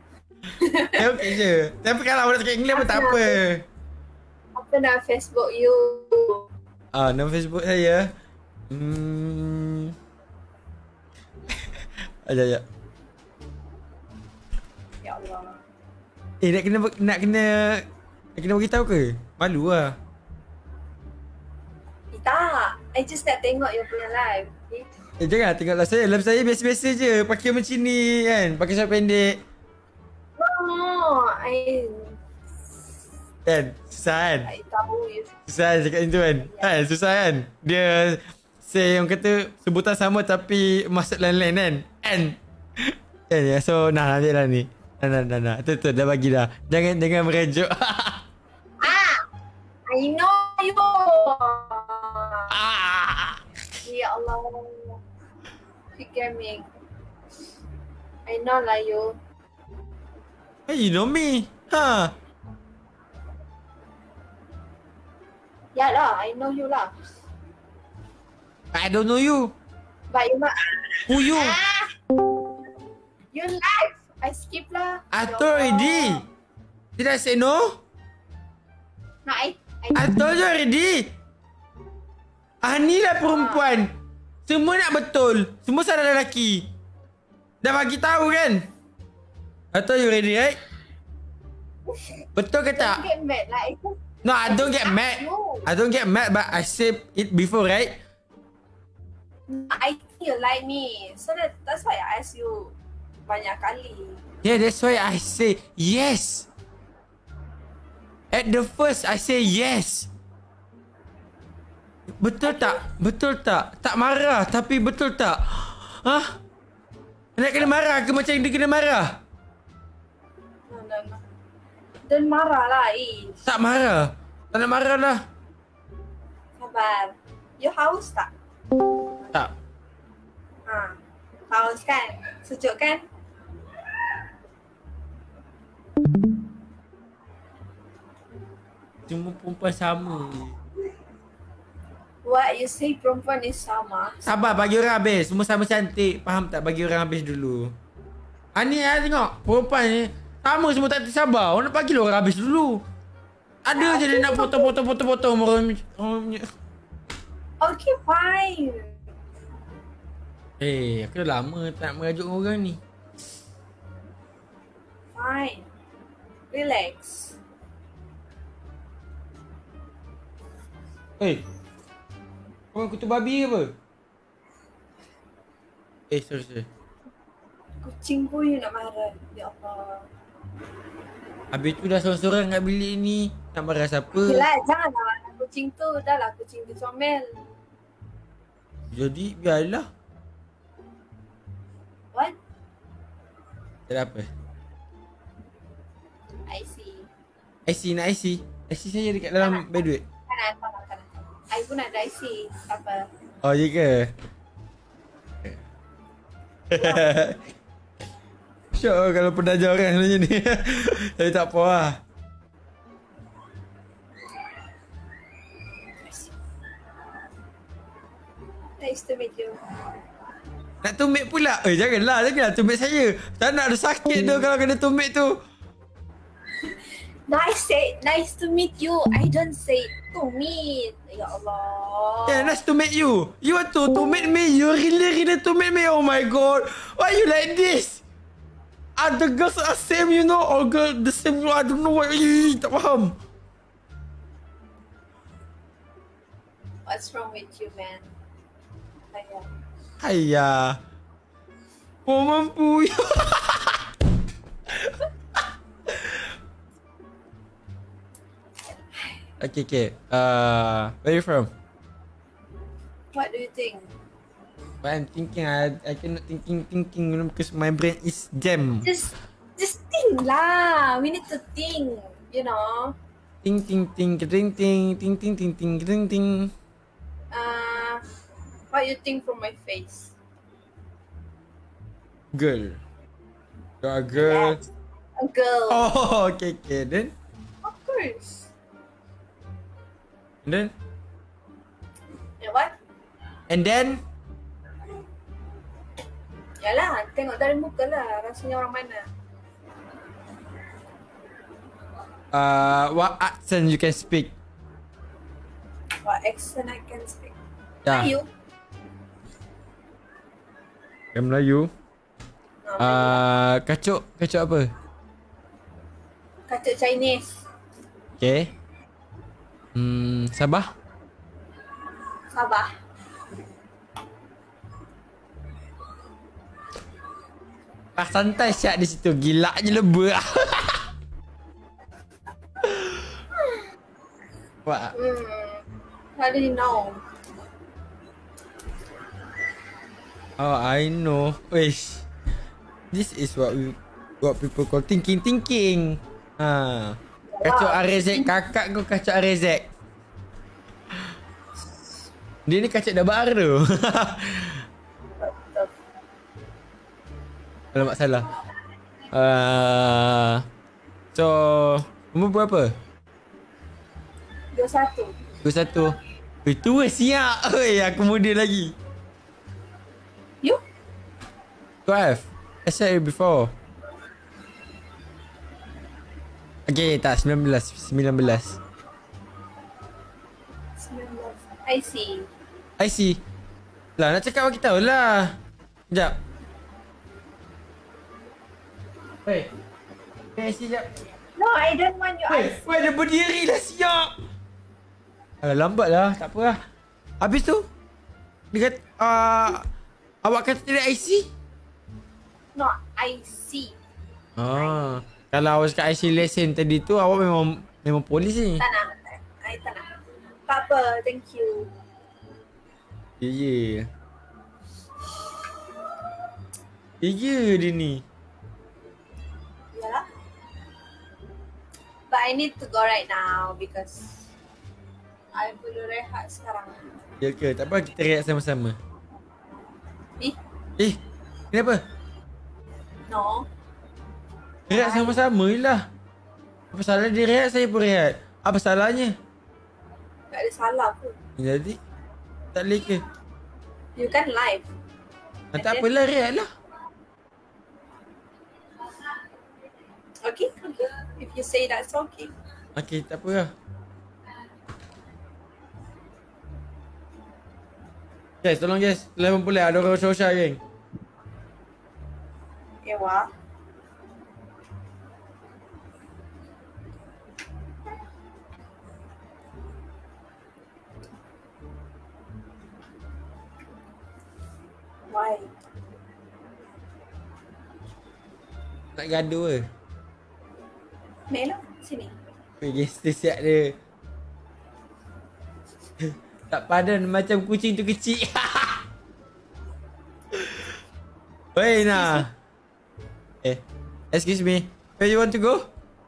saya okey je. Tapi kalau nak cakap English pun tak apa. Apa nama Facebook you? Ah, nama Facebook saya. Hmm. Ajak, ajak. Ya Allah. Eh, nak kena nak kena nak kena beritahu ke? Malu lah. Eh, tak. I just nak tengok you punya live. Okay? Eh jangan tengoklah saya. Live saya biasa-biasa je. Pakai macam ni kan. Pakai short pendek. No, I Kan? Susah kan? I tahu you. Susah kan cakap macam tu kan? Kan? Susah kan? Dia say yang kata sebutan sama tapi maksud lain-lain kan? Kan? Kan ya? So nah ambil lah ni. Nah nah nah nah. Tu tu dah bagi dah. Jangan jangan merejuk. I know you. Ah. Ya Allah. Fikir me. I know lah you. Hey, you know me. Ha. Ya lah, I know you lah. I don't know you. But you mak. Who you? Ah! You live. I skip lah. I told already. Did I say no? Nah, I, I, I told you already. Ah ni lah perempuan. Semua nak betul. Semua salah lelaki. Dah bagi tahu kan? I told you already, right? Betul ke don't tak? get mad lah. No, I don't get mad. I don't get mad but I said it before, right? I think you like me. So that, that's why I ask you banyak kali. Yeah, that's why I say yes. At the first, I say yes. Betul tak? Betul tak? Tak marah tapi betul tak? Hah? Nak kena marah ke macam dia kena marah? Don't marah lah, eh. Tak marah. Tak nak marah lah. Sabar. You haus tak? Tak. Ha. Haus kan? Sejuk kan? Cuma perempuan sama. What you say perempuan is sama. Sabar bagi orang habis. Semua sama cantik. Faham tak? Bagi orang habis dulu. Ha ni lah tengok. Perempuan ni. Sama semua tak tersabar. Orang nak bagi lah orang habis dulu. Ada je dia nak potong-potong-potong-potong orang orang punya. Okay, fine. Eh, aku dah lama tak nak merajuk orang ni. Fine. Relax. Eh. Kau kutu babi ke apa? Eh, sorry, sorry. Kucing pun you nak marah. Ya Allah. Habis tu dah seorang-seorang kat bilik ni. Nak marah siapa? Yelah, janganlah. Kucing tu dah lah kucing tu comel. Jadi, biarlah. What? Tak apa. I see. IC, nak IC. IC saya dekat dalam beg duit. I pun ada IC. Apa? Oh, ya ke? Syok lah kalau pernah ajar orang macam ni. Tapi tak apa lah. Nice to meet you. Nak tumit pula. Eh, janganlah. Janganlah tumit saya. Tak nak ada sakit tu kalau kena tumit tu. Nice say nice to meet you. I don't say to meet. Ya Allah. Yeah, nice to meet you. You want to, to meet me. You really, really to meet me. Oh my god. Why you like this? Are the girls are same, you know? Or girl the same? I don't know what. Ih, tak faham. What's wrong with you, man? Ayah. Hayya. Oh. Okay, okay. Uh, where you from? What do you think? But I'm thinking, I, I cannot thinking, thinking, you know, because my brain is jam. Just just think lah. We need to think. You know. Ting, ting, ting, ting, ting, ting, ting, ting, ting, ting, ting. Uh, what you think from my face? Girl. You're a girl. Yes. A girl. Oh, okay, okay. Then, Of course. And then, Ya what? and then, Yalah, tengok dari muka lah. Rasanya orang mana. uh, what accent you can speak? What accent I can speak. Yeah. Melayu. Yang Melayu. Uh, Uh, kacuk, kacuk apa? Kacuk Chinese. Okay. Hmm, Sabah? Sabar. Ah santai siap di situ. Gilanya lebah. Wah. Hmm. How do you know? Oh, I know. Wish. This is what we what people call thinking thinking. Ha. Kacau Arezek kakak kau kacau Arezek. Dia ni kacau dah baru. Alamak salah. Uh, so, umur berapa? Dua satu. Dua satu. Eh, tua siap. Oi, aku muda lagi. You? 12. I said it before. Okay, tak. 19. 19. I see. I see. Lah, nak cakap bagi tahu lah. Sekejap. Hei. Hei, sekejap. No, I don't want your Hei, eyes. weh, dia berdiri dah siap. Alah, lambat lah. Tak apa lah. Habis tu, dia kata, uh, awak kata tidak IC? No, I see. Ah, kalau awak cakap IC lesen tadi tu, awak memang memang polis ni. Tak nak. Tak apa, thank you. Ya, ya. Ya, ya dia ni. Yalah. But I need to go right now because I perlu rehat sekarang. Ya ke? Tak apa, kita rehat sama-sama. Eh? Eh, kenapa? No. Rehat sama-sama je lah. Apa salah dia rehat, saya pun rehat. Apa salahnya? Tak ada salah pun. Jadi, tak boleh ke? You kan live. Ah, tak apalah, rehat lah. Okay, okay. If you say that's okay. Okey, tak apa lah. Guys, tolong guys. Telefon pula ada orang sosial geng. Ewa. Nak gaduh ke? Melo, sini. Weh, gangster siap dia. tak padan macam kucing tu kecil. Wei, nah. Eh, excuse me. Where you want to go?